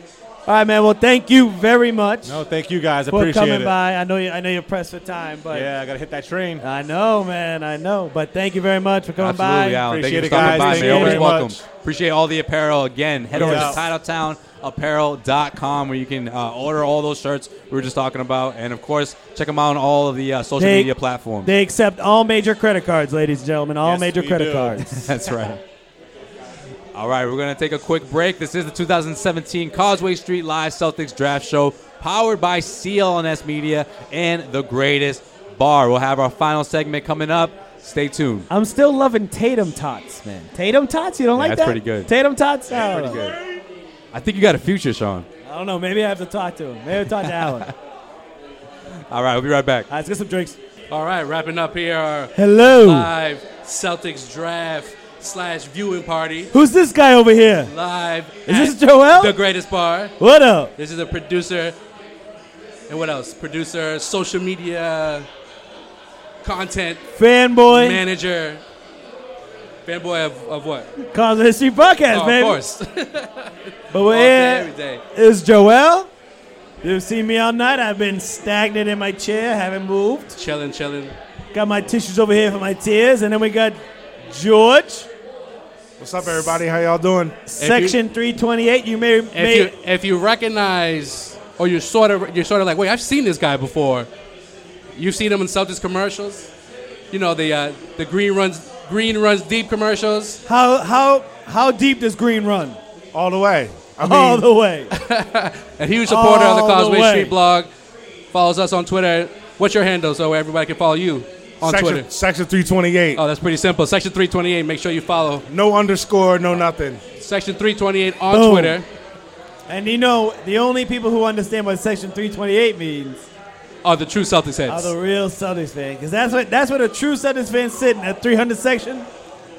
All right, man. Well, thank you very much. No, thank you guys. I for appreciate coming it. by. I know you. I know you're pressed for time, but Yeah, I gotta hit that train. I know, man. I know. But thank you very much for coming by. Absolutely, Alan. Thank you for stopping by. man. You're always welcome. Appreciate all the apparel. Again, head No over to doubt. titletownapparel.com where you can uh, order all those shirts we were just talking about. And, of course, check them out on all of the uh, social They- media platforms. They accept all major credit cards, ladies and gentlemen. All major credit cards. That's right. All right, we're going to take a quick break. This is the 2017 Causeway Street Live Celtics Draft Show, powered by CLNS Media and the greatest bar. We'll have our final segment coming up. Stay tuned. I'm still loving Tatum tots, man. Tatum tots. You don't like that's that? pretty good. Tatum tots. I don't Pretty know. good. I think you got a future, Sean. I don't know. Maybe I have to talk to him. Maybe I have to talk to Alan. All All right, we'll be right back. right, let's get some drinks. Uh, All right, wrapping up here. Our Hello. Live Celtics draft slash viewing party. Who's this guy over here? Live. Is at this Joel? The greatest bar. What up? This is a producer. And what else? Producer, social media, content Fanboy. manager, fanboy of, of what? Cause of History podcast, Oh, baby. Of course. Oh, But we're All day, every here. day. It's Joel. You've seen me all night. I've been stagnant in my chair, haven't moved. chilling, chilling. Got my tissues over here for my tears, and then we got George. What's up, everybody? How y'all doing? Section 328. You may, may If you if you recognize or you're sort of you're sort of like, wait, I've seen this guy before. You've seen him in Celtics commercials. You know the uh, the green runs green runs deep commercials. how how how deep does green run? All the way. I all mean- the way. A huge supporter of the All the Causeway way. Street blog. Follows us on Twitter. What's your handle so everybody can follow you on section, Twitter? Section 328. Oh, that's pretty simple. Section 328. Make sure you follow. No underscore, no nothing. Section 328 on Boom. Twitter. And you know, the only people who understand what Section 328 means Are the true Celtics are heads. the real Celtics fans, because that's what that's what a true Celtics fan sitting at 300 section.